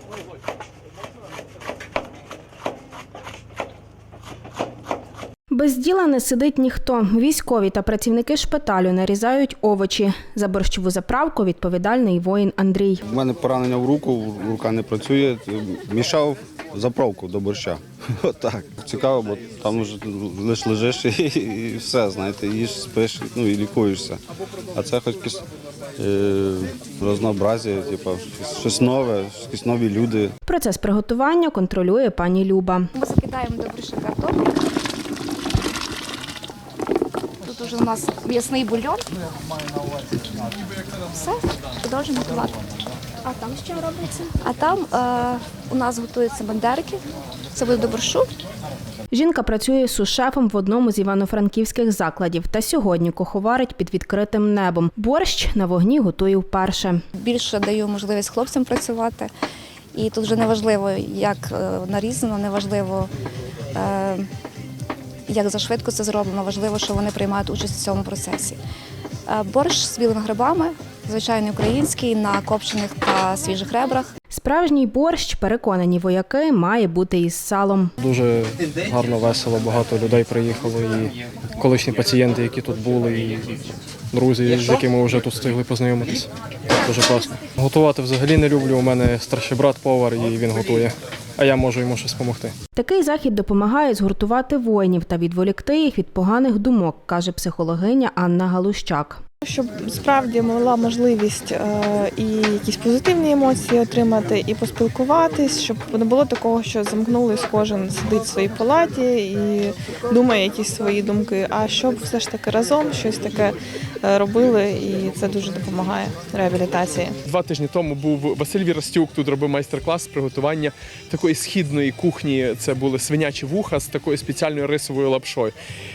Без діла не сидить ніхто. Військові та працівники шпиталю нарізають овочі. За борщову заправку відповідальний воїн Андрій. У мене поранення в руку, рука не працює. Мішав заправку до борща. Отак. Цікаво, бо там вже лиш лежиш і, і все, знаєте, їж, спиш, ну і лікуєшся. А це хоч якесь е, типу, щось, нове, якісь нові люди. Процес приготування контролює пані Люба. Ми закидаємо добріше картоплю. Уже у нас м'ясний бульйон. Все, продовжуємо готувати. А там що робиться? А там е, у нас готуються бандерки. Це буде до борщу. Жінка працює сушефом в одному з івано-франківських закладів та сьогодні куховарить під відкритим небом. Борщ на вогні готує вперше. Більше даю можливість хлопцям працювати. І тут вже неважливо, як е, нарізано, неважливо, е, як зашвидко це зроблено, важливо, що вони приймають участь в цьому процесі. Е, Борщ з білими грибами, звичайний український, на копчених та свіжих ребрах. Справжній борщ, переконані вояки, має бути із салом. Дуже гарно, весело, багато людей приїхало, і колишні пацієнти, які тут були, і друзі, з якими вже тут встигли познайомитися. Дуже класно. Готувати взагалі не люблю. У мене старший брат повар, і він готує, а я можу йому щось допомогти. Такий захід допомагає згуртувати воїнів та відволікти їх від поганих думок, каже психологиня Анна Галущак. Щоб справді мала можливість е, і якісь позитивні емоції отримати, і поспілкуватись, щоб не було такого, що замкнулись, кожен сидить в своїй палаті і думає якісь свої думки. А щоб все ж таки разом щось таке е, робили, і це дуже допомагає реабілітації. Два тижні тому був Василь Вірастюк, тут робив майстер-клас з приготування такої східної кухні. Це були свинячі вуха з такою спеціальною рисовою лапшою.